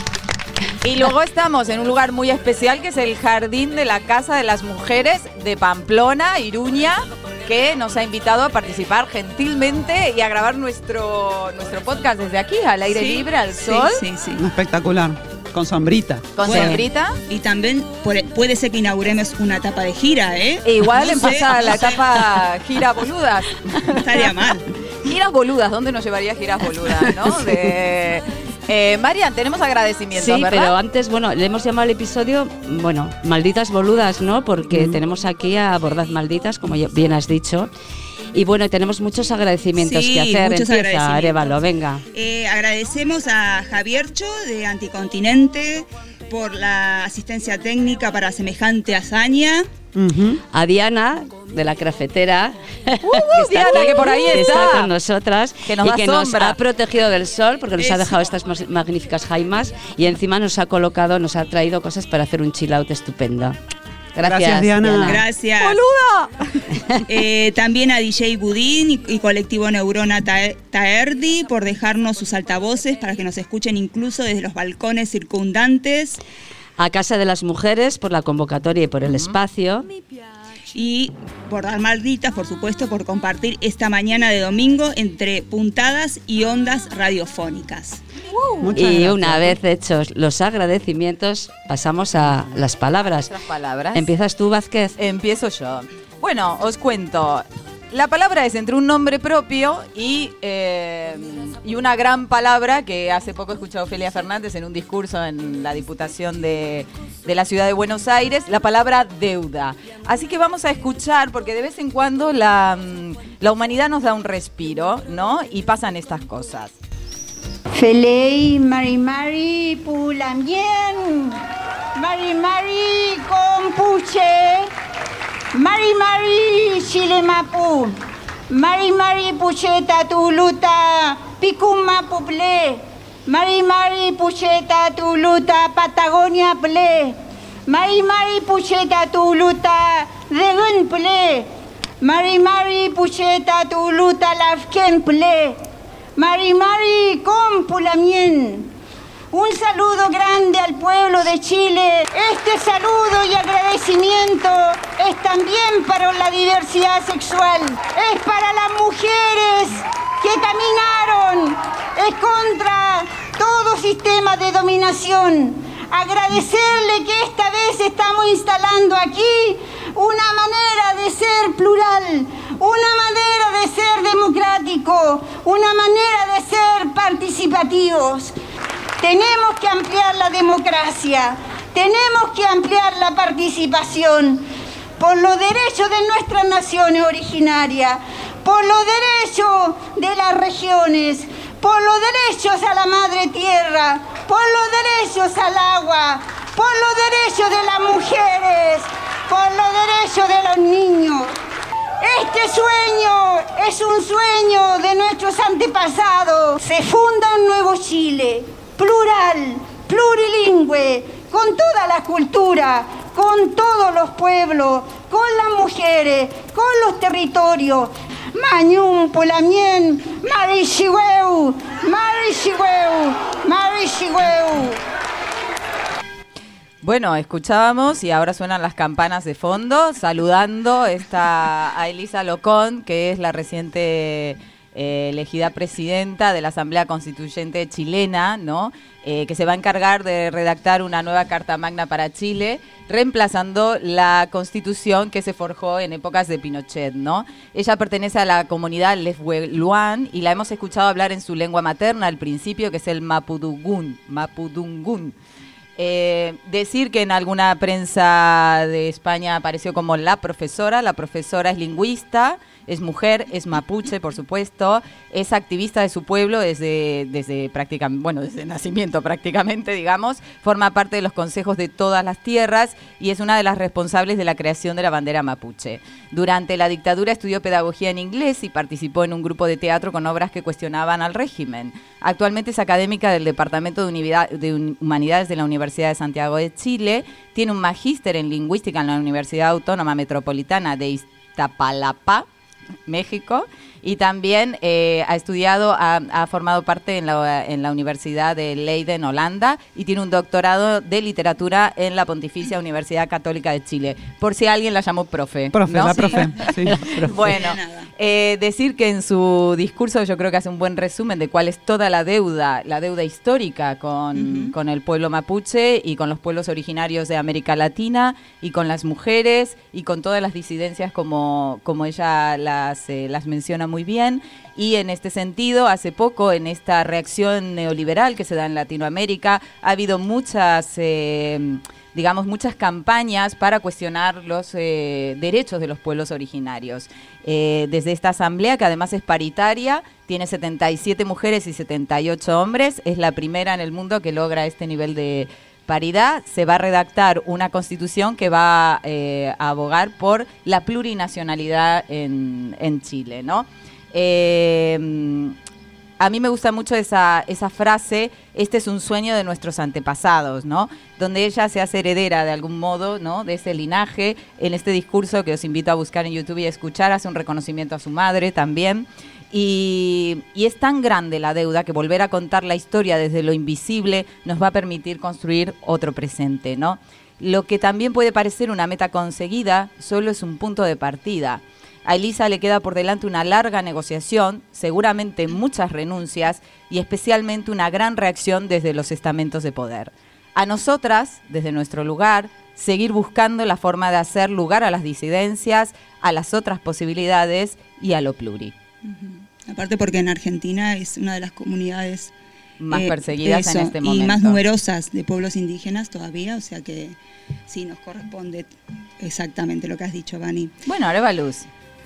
Y luego estamos en un lugar muy especial que es el Jardín de la Casa de las Mujeres de Pamplona, Iruña, que nos ha invitado a participar gentilmente y a grabar nuestro, nuestro podcast desde aquí, al aire Sí, libre, al sí, sol, Sí, sí. Espectacular, con sombrita. con Bueno. sombrita. Y también puede, puede ser que inauguremos una etapa de gira, ¿eh? E igual No sé, empieza la etapa gira boludas. No estaría mal. Giras boludas, ¿dónde nos llevaría giras boludas, no? De, eh, Marian, tenemos agradecimientos, Sí, ¿verdad? pero antes, bueno, le hemos llamado al episodio, bueno, malditas boludas, ¿no? Porque tenemos aquí a Bordaz Malditas, como bien has dicho. Y bueno, tenemos muchos agradecimientos Sí, que hacer. muchos Empieza, agradecimientos. Arevalo, venga. Eh, agradecemos a Javiercho de Anticontinente por la asistencia técnica para semejante hazaña. Ujú. A Diana, de la cafetera. que Diana, que por ahí está. con nosotras. Que nos y que nos ha protegido del sol, porque nos ha dejado estas magníficas jaimas. Y encima nos ha colocado, nos ha traído cosas para hacer un chill out estupendo. Gracias, Gracias, Diana. Gracias. ¡Boluda! Eh, también a DJ Budín y, y colectivo Neurona Ta- Taerdi por dejarnos sus altavoces para que nos escuchen incluso desde los balcones circundantes. A Casa de las Mujeres por la convocatoria y por el espacio. Y por dar malditas, por supuesto, por compartir esta mañana de domingo entre puntadas y ondas radiofónicas. Muchas Y gracias. una vez hechos los agradecimientos, pasamos a las palabras. Nuestras palabras. ¿Empiezas tú, Vázquez? Empiezo yo. Bueno, os cuento. La palabra es entre un nombre propio y, eh, y una gran palabra que hace poco he escuchado a Ofelia Fernández en un discurso en la Diputación de, de la Ciudad de Buenos Aires, la palabra deuda. Así que vamos a escuchar, porque de vez en cuando la, mm, la humanidad nos da un respiro, ¿no? Y pasan estas cosas. Φελει, Μαρι Μαρι που λαμβιέν Μαρι Μαρι κομπούτσε Μαρι Μαρι σιλεμα που. Μαρι Μαρι που σε τα τουλούτα πικούμα που πλέ. Μαρι Μαρι που σε τα τουλούτα παταγόνια πλέ. Μαρι Μαρι που σε τα τουλούτα δεγόν πλέ. Μαρι Μαρι που σε τα τουλούτα λαυκέν πλέ πλέ. Mari Mari, con Pulamien. Un saludo grande al pueblo de Chile. Este saludo y agradecimiento es también para la diversidad sexual. Es para las mujeres que caminaron. Es contra todo sistema de dominación. Agradecerle que esta vez estamos instalando aquí una manera de ser plural, una manera de ser democrático, una manera de ser participativos. Tenemos que ampliar la democracia, tenemos que ampliar la participación por los derechos de nuestras naciones originarias, por los derechos de las regiones, por los derechos a la madre tierra, por los derechos al agua, por los derechos de las mujeres, por los derechos de los niños. Este sueño es un sueño de nuestros antepasados. Se funda un nuevo Chile, plural, plurilingüe, con toda la cultura, con todos los pueblos, con las mujeres, con los territorios. Mañum, Pulamien, Marichihueu, Marichihueu, Marichihueu. Bueno, escuchábamos y ahora suenan las campanas de fondo, saludando esta, a Elisa Locón, que es la reciente eh, elegida presidenta de la Asamblea Constituyente chilena, ¿no? Eh, que se va a encargar de redactar una nueva Carta Magna para Chile, reemplazando la constitución que se forjó en épocas de Pinochet, ¿no? Ella pertenece a la comunidad Luan y la hemos escuchado hablar en su lengua materna al principio, que es el Mapudungun. Mapudungun. Eh, decir que en alguna prensa de España apareció como la profesora, la profesora es lingüista, es mujer, es mapuche, por supuesto, es activista de su pueblo desde, desde prácticamente, bueno, desde nacimiento prácticamente, digamos, forma parte de los consejos de todas las tierras y es una de las responsables de la creación de la bandera mapuche. Durante la dictadura estudió pedagogía en inglés y participó en un grupo de teatro con obras que cuestionaban al régimen. Actualmente es académica del Departamento de, de Humanidades de la Universidad de Santiago de Chile, tiene un magíster en lingüística en la Universidad Autónoma Metropolitana de Iztapalapa México, y también eh, ha estudiado, ha, formado parte en la, en la Universidad de Leiden, Holanda, y tiene un doctorado de literatura en la Pontificia Universidad Católica de Chile. Por si alguien la llamó profe. Profe, la profe. Sí, Bueno, eh, decir que en su discurso yo creo que hace un buen resumen de cuál es toda la deuda, la deuda histórica con, con el pueblo mapuche y con los pueblos originarios de América Latina y con las mujeres y con todas las disidencias como, como ella las, eh, las menciona muy bien. Y en este sentido, hace poco, en esta reacción neoliberal que se da en Latinoamérica, ha habido muchas... Eh, digamos, muchas campañas para cuestionar los eh, derechos de los pueblos originarios. Eh, desde esta asamblea, que además es paritaria, tiene 77 mujeres y 78 hombres, es la primera en el mundo que logra este nivel de paridad, se va a redactar una constitución que va a abogar por la plurinacionalidad en, en Chile, ¿no? Eh, a mí me gusta mucho esa, frase, este es un sueño de nuestros antepasados, ¿no? Donde ella se hace heredera de algún modo, ¿no? De ese linaje. En este discurso que os invito a buscar en YouTube y a escuchar, hace un reconocimiento a su madre también. Y, y, es tan grande la deuda que volver a contar la historia desde lo invisible nos va a permitir construir otro presente, ¿no? Lo que también puede parecer una meta conseguida solo es un punto de partida. A Elisa le queda por delante una larga negociación, seguramente muchas renuncias y especialmente una gran reacción desde los estamentos de poder. A nosotras, desde nuestro lugar, seguir buscando la forma de hacer lugar a las disidencias, a las otras posibilidades y a lo pluri. Aparte porque en Argentina es una de las comunidades más eh, perseguidas en este momento. Y más numerosas de pueblos indígenas todavía, o sea que sí nos corresponde exactamente lo que has dicho, Vani. Bueno, ahora va luz.